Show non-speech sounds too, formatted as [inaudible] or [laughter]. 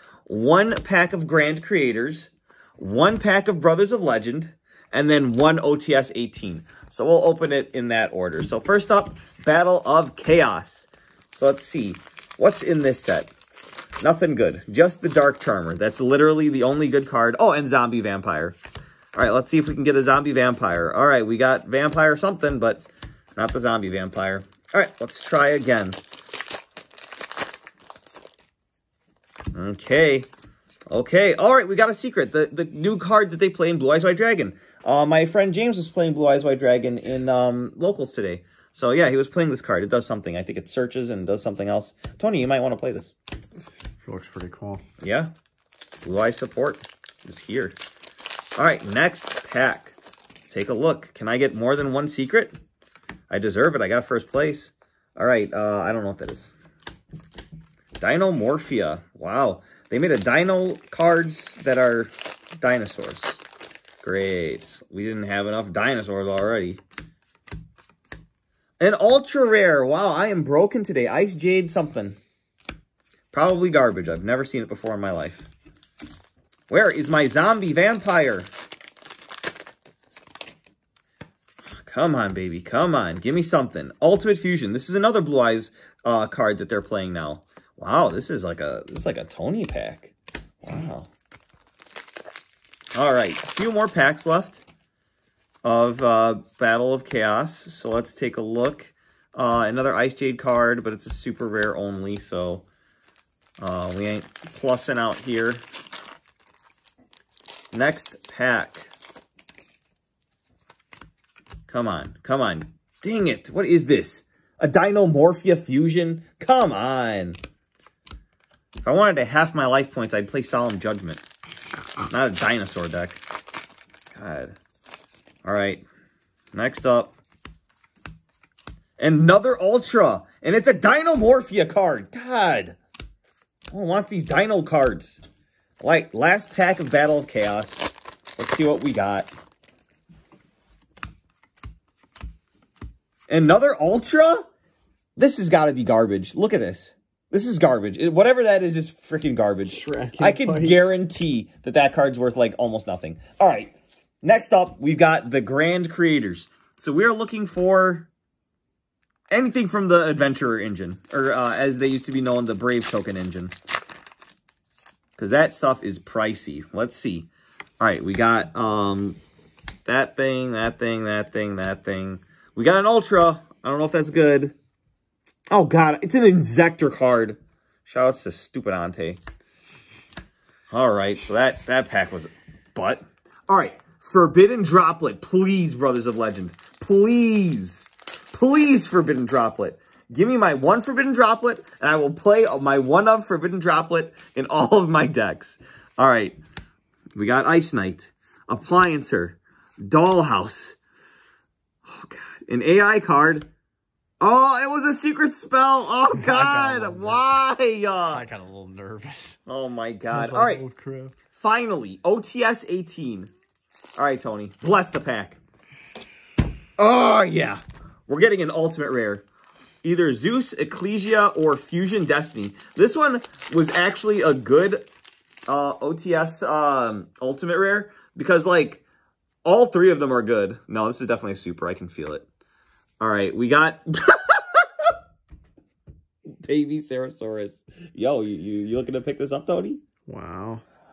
one pack of Grand Creators, one pack of Brothers of Legend, and then one OTS 18. So we'll open it in that order. So first up, Battle of Chaos. So let's see. What's in this set? Nothing good. Just the Dark Charmer. That's literally the only good card. Oh, and Zombie Vampire. All right, let's see if we can get a Zombie Vampire. All right, we got Vampire something, but not the Zombie Vampire. All right, let's try again. Okay. Okay. All right, we got a secret. The the new card that they play in Blue Eyes White Dragon. Uh, my friend James was playing Blue Eyes White Dragon in um, locals today. So yeah, he was playing this card. It does something. I think it searches and does something else. Tony, you might want to play this. It looks pretty cool. Yeah. Blue Eye support is here. All right, next pack. Let's take a look. Can I get more than one secret? I deserve it. I got first place. All right, uh, I don't know what that is. Dinomorphia. Wow. They made a dino cards that are dinosaurs. Great. We didn't have enough dinosaurs already. An ultra rare. Wow, I am broken today. Ice Jade something. Probably garbage. I've never seen it before in my life. Where is my zombie vampire? Come on, baby. Come on. Give me something. Ultimate Fusion. This is another Blue Eyes uh, card that they're playing now. Wow, this is like a this is like a Tony pack. Wow. All right, a few more packs left of uh, Battle of Chaos. So let's take a look. Uh, another Ice Jade card, but it's a super rare only, so uh, we ain't plussing out here. Next pack. Come on, come on. Dang it, what is this? A Dinomorphia Fusion? Come on. If I wanted to half my life points, I'd play Solemn Judgment. Not a dinosaur deck. God. All right. Next up. Another Ultra. And it's a Dinomorphia card. God. Oh, I want these Dino cards. Like, last pack of Battle of Chaos. Let's see what we got. Another Ultra? This has got to be garbage. Look at this. This is garbage. It, whatever that is is freaking garbage. I can fight. guarantee that that card's worth like almost nothing. All right. Next up, we've got the Grand Creators. So we are looking for anything from the Adventurer engine, or uh, as they used to be known, the Brave Token engine. Because that stuff is pricey. Let's see. All right, we got um that thing, that thing, that thing, that thing. We got an Ultra. I don't know if that's good. Oh, God. It's an Inzektor card. Shout out to Stupid Ante. All right. So that, that pack was butt. All right. Forbidden Droplet. Please, Brothers of Legend. Please. Please, Forbidden Droplet. Give me my one Forbidden Droplet, and I will play my one of Forbidden Droplet in all of my decks. All right. We got Ice Knight, Appliancer, Dollhouse. Oh, God. An AI card. Oh, it was a secret spell. Oh, God. Why? I got a little nervous. Oh, my God. All right. Finally, OTS 18. All right, Tony. Bless the pack. Oh, yeah. We're getting an ultimate rare. Either Zeus, Ecclesia, or Fusion Destiny. This one was actually a good uh, OTS um, ultimate rare because, like, all three of them are good. No, this is definitely a super. I can feel it. All right, we got [laughs] Babycerasaurus. Yo, you, you, you looking to pick this up, Tony? Wow.